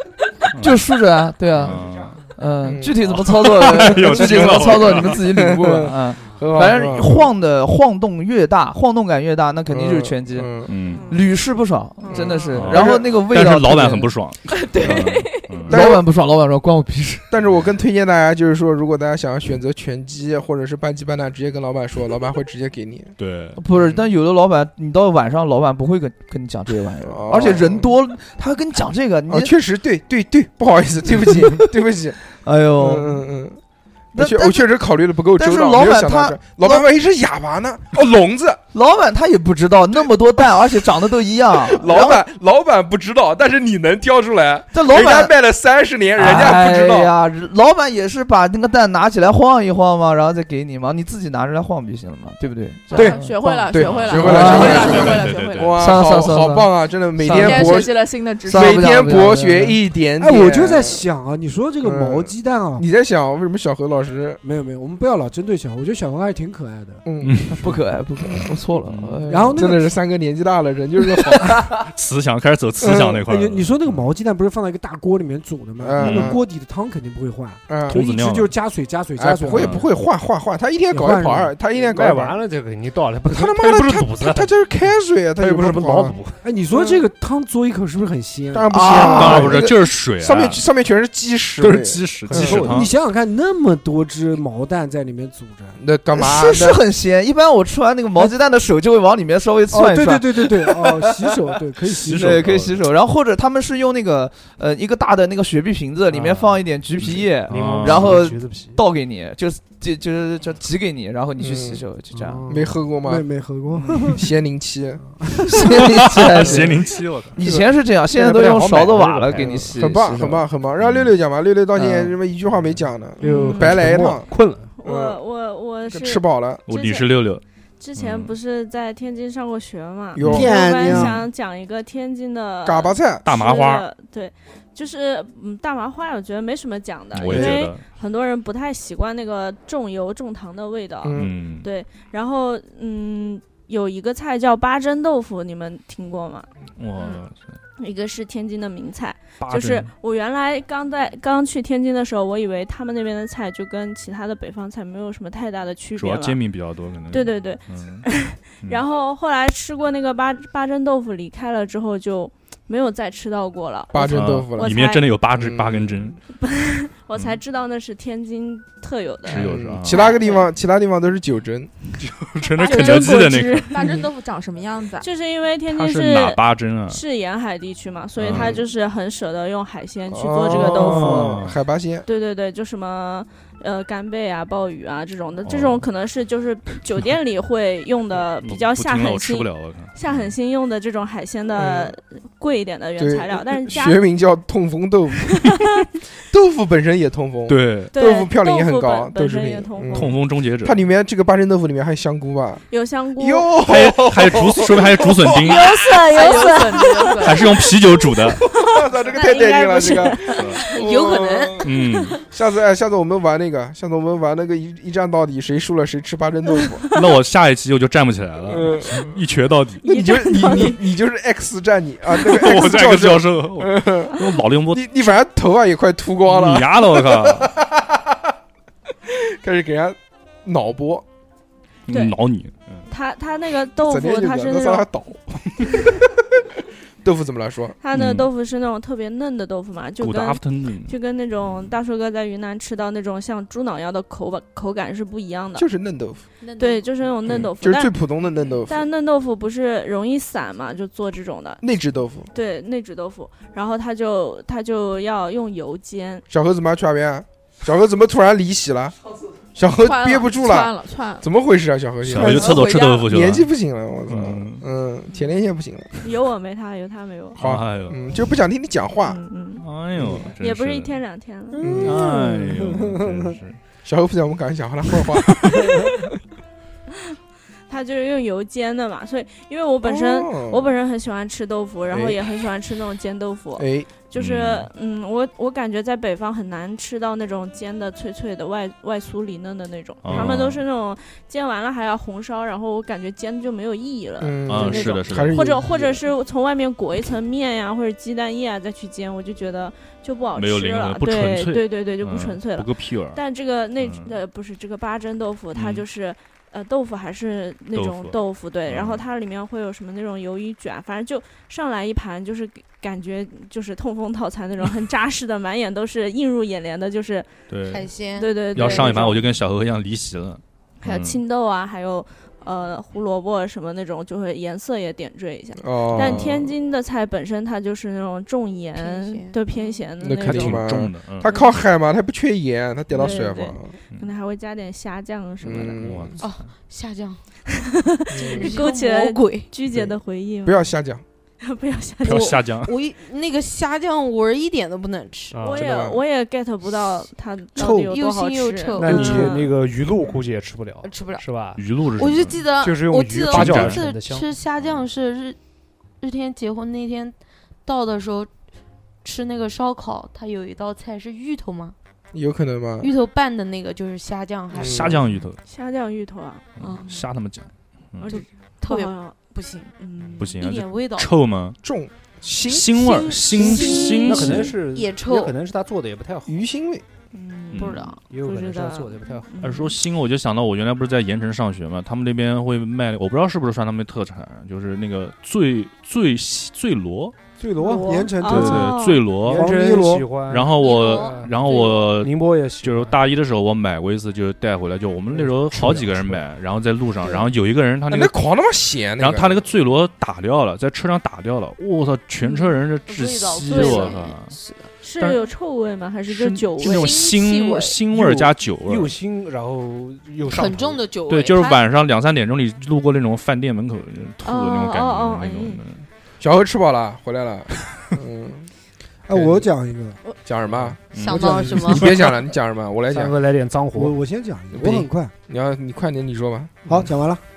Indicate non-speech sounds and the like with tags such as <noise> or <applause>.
就竖着啊，对啊，嗯嗯，嗯具体怎么操作， <laughs> 有具体听怎么到操作了你们自己领 <laughs> 悟吧。嗯，很好反正晃的晃动越大，晃动感越大，那肯定就是拳击，嗯嗯嗯，屡试不爽，嗯真的是嗯。然后那个味但道特是别，老板很 <laughs> 不爽，对，嗯但是老板不爽，老板说关我屁事。但是我更推荐大家，就是说，如果大家想要选择拳击或者是半鸡半蛋，直接跟老板说，老板会直接给你。对，不是，但有的老板，你到晚上，老板不会跟跟你讲这些玩意儿，哦而且人多，他会跟你讲这个，你哦，确实，对对对，不好意 <laughs> 思，对不起，对不起。哎嗯呦，嗯嗯，我但确但我确实考虑的不够周但是到，老没有板想到他这。老板万一是哑巴呢？哦，聋子。。老板他也不知道那么多蛋，而且长得都一样 <laughs> <laughs> 老板老板不知道，但是你能挑出来。这老人家板卖了三十年，人家不知道。哎呀，老板也是把那个蛋拿起来晃一晃嘛，然后再给你嘛，你自己拿出来晃不就行了嘛，对不对？对嗯学会了，对学会了，学学会会学了了，会了学会对对对了。哇，算了算好了算了好棒啊！真的，每算了今天天博学习了新的知识算，了每不讲天了不讲博了学一点哎，点。我 <laughs> 就在想啊，你说这个嗯毛鸡蛋啊，你在想为什么小何老师？没有没有，我们不要老针对小猴，我觉得小猴还挺可爱的。嗯，不可爱，不可爱，我错了。嗯哎然后那真的个是三哥年纪大了，人就是个好。 <laughs> 慈 <laughs> 祥开始走慈祥那块哎儿了，你你说那个毛鸡蛋不是放在一个大锅里面煮的吗？嗯那个锅底的汤肯定不会换，嗯就童子一尿直了就是加水加水哎，加不水。会嗯不会，换换换，他一天搞一换跑是吧二，他一天搞卖一跑二完。了这个你倒了，不他他又妈不的，是他补他的，他就是开水，他他又不是不脑跑啊。补，哎，你说这个汤嘬一口是不是很鲜？当然不行啊当然不啊，是，就是水啊，上面上面全是鸡屎，都是。鸡屎鸡屎嗯汤你，想想看，那么多只毛蛋在里面煮着。那干嘛？是是很鲜，一般我吃完那个毛鸡蛋的手就会往里面稍微哦，涮一对对涮。对对对， <laughs> 哦，洗手，对，可以洗洗手手。对，可以洗手，然后或者他们是用那个呃一个大的那个雪碧瓶子，里面放一点橘皮液，嗯柠檬啊皮然后橘子皮，倒给你，就是就就是就挤给你，然后你去洗手，就这样。哦没喝过吗没？没喝过， <laughs> 咸宁嗯 <laughs> 七，咸宁七，我操，以前是这样，现在都用勺子挖了给你洗，很棒，洗手很。棒，很棒。让六六讲吧，六六到现在嗯这么一句话没讲呢，又白来一趟，困了，我呃我我是吃饱了。我你是六六，之前不是在天津上过学嘛，哟我天本来呀想讲一个天津的啊嘎巴菜，大麻吃花，的，对，就是嗯大麻花，我觉得没什么讲的，我因也觉为得，很多人不太习惯那个重油重糖的味道。嗯，嗯，对，然后嗯，有一个菜叫八珍豆腐，你们听过吗？我一个是天津的名菜，八就是珍我原来刚在刚去天津的时候，我以为他们那边的菜就跟其他的北方菜没有什么太大的区主别要了。煎饼比较多，可能对，对对， <laughs> 嗯，然后后来吃过那个八八珍豆腐，离开了之后就没有再吃到过了。八珍豆腐我了才。啊里面真的有八只嗯八根针，我才知道那是天津特有的只有是啊吧嗯其他个地方，其他地方都是九珍，成了肯德基的那个，汁，八珍豆腐长什么样子啊？ <laughs> 就是因为天它津是哪八针啊？是沿海地区嘛，所以他嗯就是很舍得用海鲜去做这个豆腐。哦海八鲜。对对对，就什么呃干贝啊、鲍鱼啊这种的，这哦嗯种可能是就是酒店里会用的比较不下听了狠我吃心不、了，我靠，下狠心用的这种海鲜的贵一点的原嗯对呃材料，但是家学名叫痛风 <laughs> 豆腐，豆腐本身也痛风，，对，对豆腐嘌呤也很豆腐高本豆本制身品也痛嗯风，痛风终结者它，里面这个八珍豆腐里面还有香菇吧？有香菇，哟，还有还 <laughs> 有竹，说不定还有竹笋丁，哎有可能，嗯有可 <laughs> 还是用啤酒煮 <laughs> 的，我操，这个 <laughs> 太带劲了，这个能，有可能。哦嗯，下次哎，下次我们玩那个，下次我们玩那个一一战到底，谁输了谁吃八珍豆腐。 <laughs> 那我下一期我就站不起来了，嗯，一瘸到底。那你就一你战到底你你就是 X 战警啊， <laughs> 那个我 X 在一教个授教，授， <laughs> 我老令波你你反正头发也快秃光你了，丫的，我靠， <laughs> 开始给人家脑波，对嗯挠你，它它那个豆整天腐就它这是样那那让他种倒。豆腐怎么来说？它那个嗯豆腐是那种特别嫩的豆腐嘛，就 Good 跟 afternoon，就跟那种大叔哥在云南吃到那种像猪脑腰的口感口感是不一样的。就是嫩豆腐，对，就是那种嫩嗯豆腐，就是但最普通的嫩豆腐，但嫩豆腐不是容易散嘛，就做这种的，内酯豆腐。对，内酯豆腐，然后它就它就要用油煎， <laughs> 小何怎么还去那边？啊小何怎么突然离席了？小何窜憋不住窜了，了，窜了。怎么回事啊？小何现小在回去厕所吃豆腐去了年。纪不行了，我操，嗯嗯，前列腺不行了，有我没他，有他没我。好，哎呦，嗯，就不想听你讲话。嗯嗯，哎呦，真也不是的一天，两天了。嗯，哎呦，真是 <laughs> <laughs> 小何不想我们赶紧讲话，他坏话。它就是用油煎的嘛，所以因为我本身、我本身很喜欢吃豆腐，然后哎也很喜欢吃那种煎豆腐，哎，就是嗯我我感觉在北方很难吃到那种煎的脆脆的外外酥里嫩的那种，他们哦都是那种煎完了还要红烧，然后我感觉煎就没有意义了。啊，嗯是的，是还的，是或者或者是从外面裹一层面呀、或者鸡蛋液啊再去煎，我就觉得就不好没有吃灵魂了，不纯对粹对对对，就嗯不纯粹了不。够 pure。但这个那、嗯呃不是这个八珍豆腐，它嗯就是。呃，豆腐还是那豆种腐豆腐，对，然后嗯它里面会有什么那种鱿鱼卷，反正就上来一盘，就是给感觉就是痛风套餐那种很扎实的，满眼都是映入眼帘的，就是 <laughs> 对海，鲜，对对对，要上一那盘我种就跟小何一样离席了。还有嗯青豆啊，还有呃胡萝卜什么那种，就会颜色也点缀一下。哦，但天津的菜本身它就是那种重盐偏咸对偏咸的那那肯种定挺，嘛重的，嗯它靠海嘛，它不缺盐，它跌到水对房。可能还会加点虾酱啊什么的。嗯，我哦下 <laughs> 降，嗯这是勾个起了魔鬼。鞠姐的回忆不吗？要瞎讲， <laughs> 不要虾不酱要，下降，我一那个虾酱，我一点都不能吃。啊我真也的吗我也 get 不到它到臭底有多好吃。又腥又臭那你嗯那个鱼露估计也吃不了呃，吃不了是吧？鱼露是什么？我就记得，就是用我鱼记得发我酵第一成次的香吃虾嗯酱是日日天结婚那天到的时候，吃那个烧烤，它有一道菜是芋头嘛，有可啊能吗？芋头拌的那个就是虾酱，还嗯是虾酱鱼头，虾酱芋头啊，嗯虾他们酱我就特别好像不行，嗯不行一啊，点味道臭吗？重腥腥味儿，腥腥腥那腥可能气是也也臭可能是他做的也不太好，鱼腥味，嗯不知道。也有可不知能是他道做的也不太好。哎，说腥，我就想到我原来不是在盐城上学嘛，他们那边会卖，我不知道是不是算他们特产，就是那个醉醉醉螺，最多盐城哦特产啊对，醉螺。盐黄泥螺城喜欢，然后我哦，然后我宁波也喜就是欢大一的时候，我买过一次，就是带回来，就我们那时候好几个人买，然后在路上，然后有一个人他那哎个那，狂他妈咸，然后他那个醉螺打掉了，在车上打掉了，我操，全车人是窒息，味道我味靠，是的，是但是有臭味吗？还是是就酒是那种味？腥腥味腥味儿加酒味又儿，腥，然后又上很头重的酒味，对，就是它晚上两三点钟你路过那种饭店门口就吐的那种感哦哦哦觉，那哎种的。小何吃饱了，回来 <laughs> 了。嗯，哎，我讲一个，嗯讲什么？嗯想到什么你？别讲了，你讲什么？我来三讲。哥来点脏我活，我先讲一不个，我行很快。你要你快点，你说吧。好，讲完了。